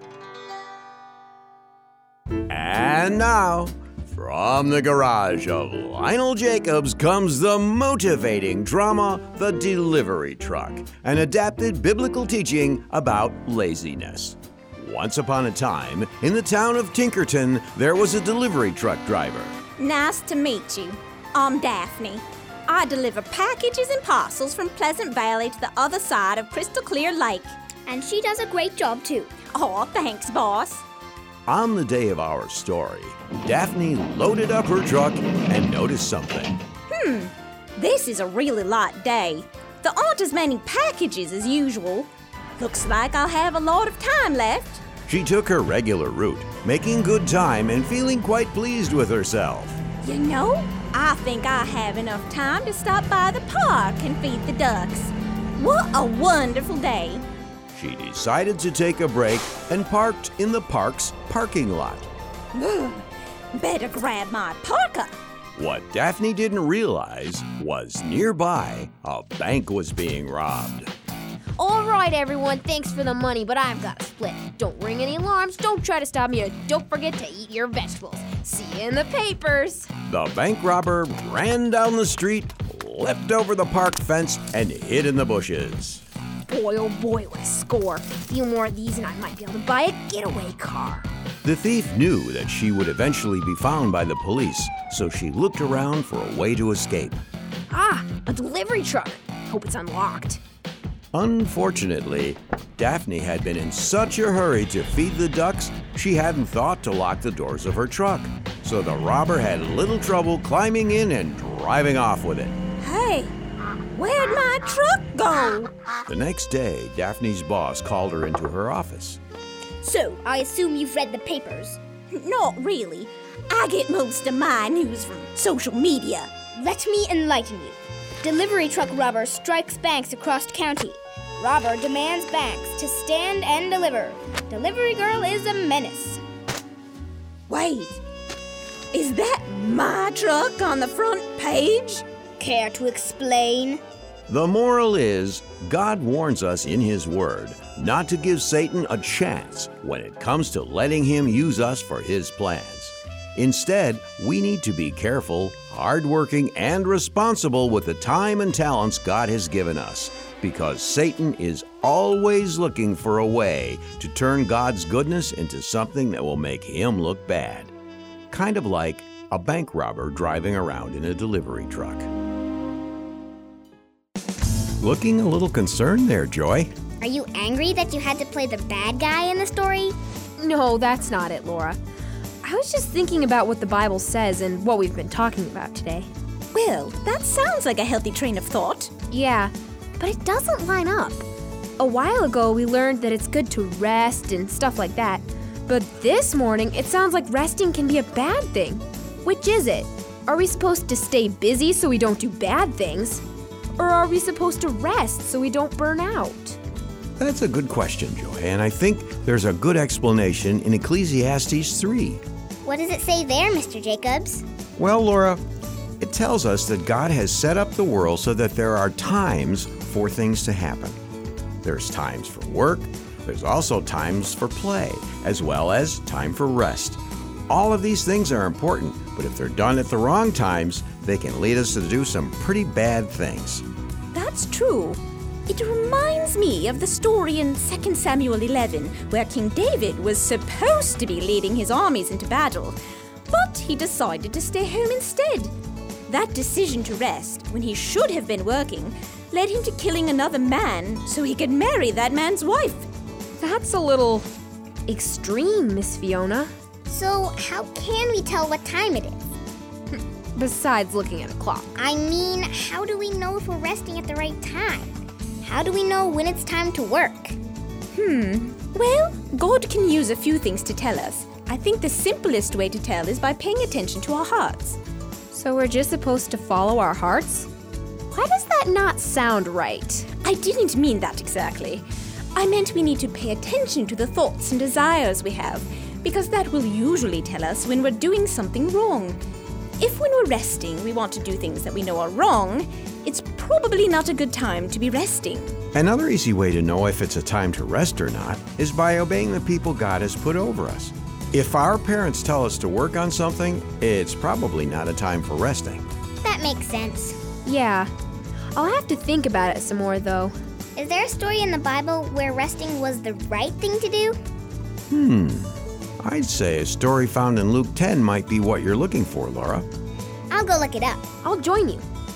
And now, from the garage of Lionel Jacobs comes the motivating drama, The Delivery Truck, an adapted biblical teaching about laziness. Once upon a time, in the town of Tinkerton, there was a delivery truck driver. Nice to meet you. I'm Daphne. I deliver packages and parcels from Pleasant Valley to the other side of Crystal Clear Lake. And she does a great job, too. Aw, thanks, boss. On the day of our story, Daphne loaded up her truck and noticed something. This is a really light day. There aren't as many packages as usual. Looks like I'll have a lot of time left. She took her regular route, making good time and feeling quite pleased with herself. You know, I think I have enough time to stop by the park and feed the ducks. What a wonderful day! She decided to take a break and parked in the park's parking lot. Better grab my parka. What Daphne didn't realize was nearby, a bank was being robbed. All right, everyone, thanks for the money, but I've got a split. Don't ring any alarms, don't try to stop me, and don't forget to eat your vegetables. See you in the papers. The bank robber ran down the street, leapt over the park fence, and hid in the bushes. Boy, oh boy, what a score. A few more of these, and I might be able to buy a getaway car. The thief knew that she would eventually be found by the police, so she looked around for a way to escape. Ah, a delivery truck. Hope it's unlocked. Unfortunately, Daphne had been in such a hurry to feed the ducks, she hadn't thought to lock the doors of her truck. So the robber had little trouble climbing in and driving off with it. Hey, where'd my truck go? The next day, Daphne's boss called her into her office. So, I assume you've read the papers. Not really. I get most of my news from social media. Let me enlighten you. Delivery truck robber strikes banks across county. Robber demands banks to stand and deliver. Delivery girl is a menace. Wait, is that my truck on the front page? Care to explain? The moral is God warns us in His Word not to give Satan a chance when it comes to letting him use us for his plans. Instead, we need to be careful, hardworking, and responsible with the time and talents God has given us, because Satan is always looking for a way to turn God's goodness into something that will make him look bad. Kind of like a bank robber driving around in a delivery truck. Looking a little concerned there, Joy. Are you angry that you had to play the bad guy in the story? No, that's not it, Laura. I was just thinking about what the Bible says and what we've been talking about today. Well, that sounds like a healthy train of thought. Yeah, but it doesn't line up. A while ago, we learned that it's good to rest and stuff like that. But this morning, it sounds like resting can be a bad thing. Which is it? Are we supposed to stay busy so we don't do bad things? Or are we supposed to rest so we don't burn out? That's a good question, Joy, and I think there's a good explanation in Ecclesiastes 3. What does it say there, Mr. Jacobs? Well, Laura, it tells us that God has set up the world so that there are times for things to happen. There's times for work, there's also times for play, as well as time for rest. All of these things are important, but if they're done at the wrong times, they can lead us to do some pretty bad things. That's true. It reminds me of the story in 2 Samuel 11, where King David was supposed to be leading his armies into battle, but he decided to stay home instead. That decision to rest, when he should have been working, led him to killing another man so he could marry that man's wife. That's a little extreme, Miss Fiona. So, how can we tell what time it is? Besides looking at a clock. I mean, how do we know if we're resting at the right time? How do we know when it's time to work? Well, God can use a few things to tell us. I think the simplest way to tell is by paying attention to our hearts. So we're just supposed to follow our hearts? Why does that not sound right? I didn't mean that exactly. I meant we need to pay attention to the thoughts and desires we have, because that will usually tell us when we're doing something wrong. If when we're resting we want to do things that we know are wrong, it's probably not a good time to be resting. Another easy way to know if it's a time to rest or not is by obeying the people God has put over us. If our parents tell us to work on something, it's probably not a time for resting. That makes sense. Yeah. I'll have to think about it some more, though. Is there a story in the Bible where resting was the right thing to do? I'd say a story found in Luke 10 might be what you're looking for, Laura. I'll go look it up. I'll join you.